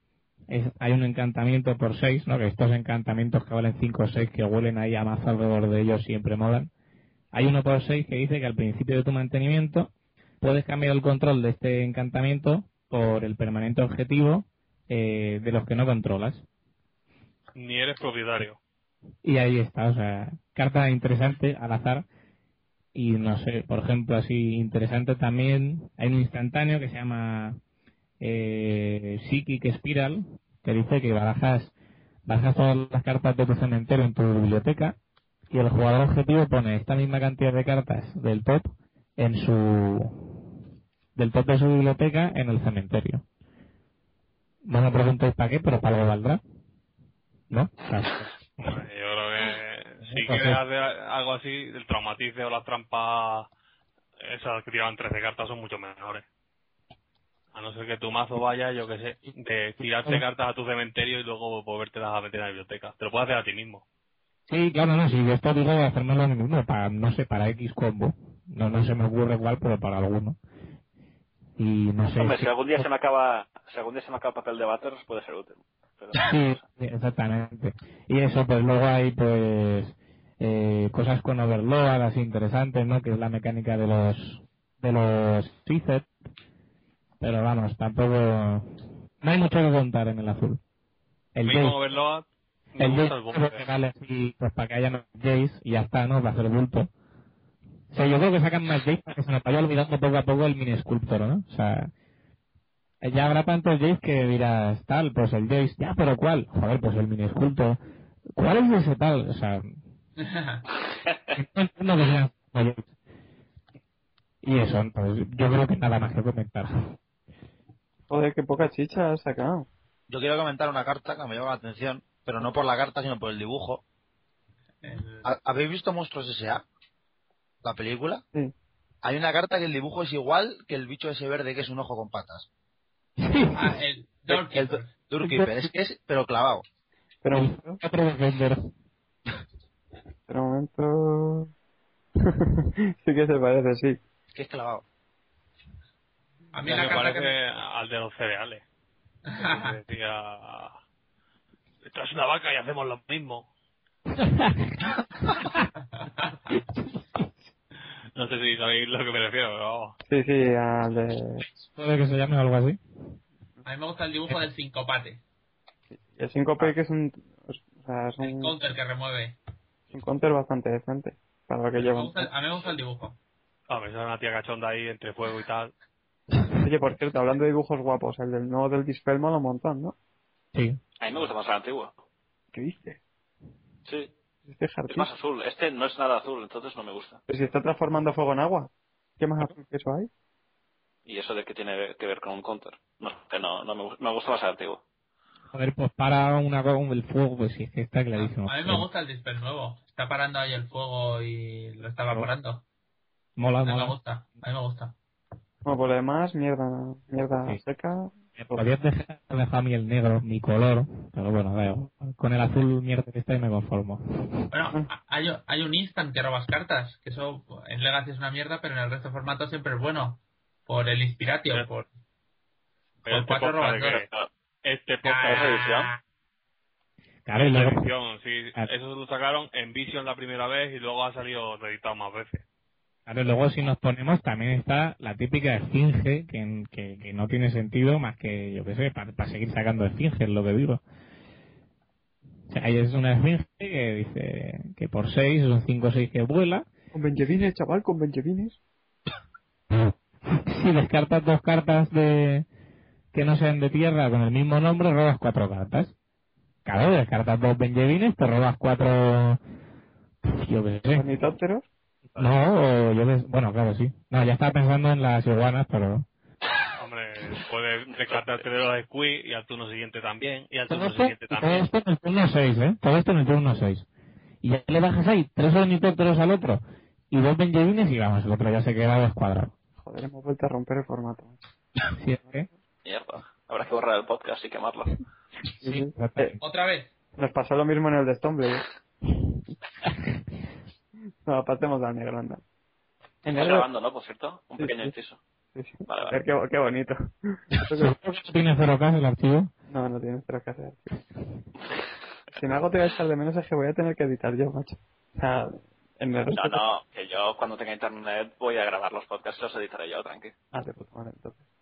es, hay un encantamiento por 6, ¿no? Que estos encantamientos que valen 5 o 6 que huelen ahí a mazo alrededor de ellos siempre molan. Hay uno por 6 que dice que al principio de tu mantenimiento puedes cambiar el control de este encantamiento por el permanente objetivo eh, de los que no controlas. Ni eres propietario. Y ahí está, o sea, carta interesante al azar. Y no sé, por ejemplo, así interesante también. Hay un instantáneo que se llama eh, Psychic Spiral, que dice que barajas, barajas todas las cartas de tu cementerio en tu biblioteca. Y el jugador objetivo pone esta misma cantidad de cartas del top en su. del top de su biblioteca en el cementerio. No me preguntéis para qué, pero para algo valdrá. ¿No? O sea, Bueno, yo creo que si Entonces- quieres hacer algo así, el traumatice o las trampas esas que tiraban 13 cartas son mucho menores. A no ser que tu mazo vaya, yo que sé, de tirarte cartas a tu cementerio y luego volvértelas a meter a la biblioteca. Te lo puedes hacer a ti mismo. Sí, claro, no, sí, yo esto digo de hacérmelo a mí mismo, para, no sé, para X combo. No, no se me ocurre cuál, pero para alguno. Y no sé. Hombre, sí, si algún día se me acaba, si algún día se me acaba el papel de Batters, puede ser útil. Pero- sí, sí, exactamente. Y eso, pues luego hay, pues, eh, cosas con Overload, así interesantes, ¿no? Que es la mecánica de los, de los Sith. Pero vamos, tampoco. No hay mucho que contar en el azul. El El mismo Jace, Overlord, me el Jace gusta el creo que Bunker. vale así, pues para que haya Jace y ya está, ¿no? Para hacer bulto. O sea, yo creo que sacan más Jace para que se nos vaya olvidando poco a poco el mini escultor, ¿no? O sea, eh, ya habrá tantos Jace que dirás, tal, pues el Jace, ya, pero ¿cuál? Joder, pues el mini escultor. ¿Cuál es ese tal? O sea, no entiendo que sean tantos Jace. Y eso, entonces, yo creo que nada más que comentar. Joder, qué poca chicha has sacado. Yo quiero comentar una carta que me llama la atención, pero no por la carta, sino por el dibujo. El- ¿Ha- ¿Habéis visto Monstruos S.A.? La película. Sí. Hay una carta que el dibujo es igual que el bicho ese verde que es un ojo con patas. ah, el El Doorkeeper. Dur- Doorkeeper, es que es, pero clavado. Pero, Otro defender. pero un momento. sí que se parece, sí. Es que es clavado. A mí Me la carta parece que me... al de los cereales. que decía, esto es una vaca y hacemos lo mismo. no sé si sabéis lo que me refiero, pero vamos. Sí, sí, al de. Puede que se llame o algo así. A mí me gusta el dibujo del sincopate. El 5P que es un. O sea, es El un, counter que remueve. es un counter bastante decente. Para lo que Me llevan. gusta el- a mí me gusta el dibujo. A ver, esa es una tía cachonda ahí entre fuego y tal. Oye, por cierto, hablando de dibujos guapos, el del nuevo del Dispel mola un montón, ¿no? Sí. A mí me gusta más el antiguo. ¿Qué viste? Sí, Este es es jardín. más azul. Este no es nada azul, entonces no me gusta. Pero si está transformando fuego en agua. ¿Qué más azul que eso hay? Y eso de que tiene que ver con un counter. No, que no, no me, gusta, me gusta más el antiguo. Joder, pues para una con el fuego, pues sí, es que está clarísimo. A mí me gusta el dispel nuevo. Está parando ahí el fuego y lo está evaporando. A Mola, mí me mola. gusta. A mí me gusta. Bueno, por lo demás, mierda, mierda Sí. seca. Me podías dejar, dejar a mí el negro, mi color, pero bueno, da igual. con el azul mierda que está y me conformo. Bueno, a- hay, o- hay un instant que robas cartas. Que eso en Legacy es una mierda, pero en el resto de formatos siempre es bueno. Por el Inspiratio. Pero- Por... Pero Con este cuatro Ah, podcast de que- Este podcast de edición? Claro, y luego, Ah. edición, sí. Eso lo sacaron en Vision la primera vez y luego ha salido reeditado más veces. Claro, luego si nos ponemos también está la típica esfinge que, que, que no tiene sentido más que, yo qué sé, para seguir sacando esfinges, lo que digo. O sea, ahí es una esfinge que dice que por 6 es un 5-6 que vuela. Con Benjevines, chaval, con Benjevines. Si descartas dos cartas de que no sean de tierra con el mismo nombre, robas cuatro cartas. Claro, descartas dos Benjevines, te robas cuatro... Yo qué sé. Ornitópteros. No, o yo les- bueno, claro, sí. No, ya estaba pensando en las iguanas, pero... Hombre, puedes descartarte de los squeeze y al turno siguiente también, y al Todo turno esto, siguiente y todo también. esto en el turno 6, ¿eh? Todo esto en el turno 6. Y ya le bajas ahí tres ornitópteros al otro y dos benjamines y vamos, el otro ya se queda descuadrado. Joder, hemos vuelto a romper el formato. Sí, ¿eh? es que- Mierda. Habrá que borrar el podcast y quemarlo. sí, Eh, Otra vez. nos pasó lo mismo en el de Stomble. no, pasemos al negro, anda. El Estás negro, grabando, ¿no? Por cierto. Un Sí, pequeño sí. inciso. sí, sí. Vale, A vale. ver, qué, qué bonito. ¿Seguro que tiene 0K el archivo? No, no tienes pero que hacer. Si me hago te voy a echar de menos es que voy a tener que editar yo, macho. O sea, en el No, resto- no, que yo cuando tenga internet voy a grabar los podcasts y los editaré yo, tranqui. Ah, de puta madre, entonces.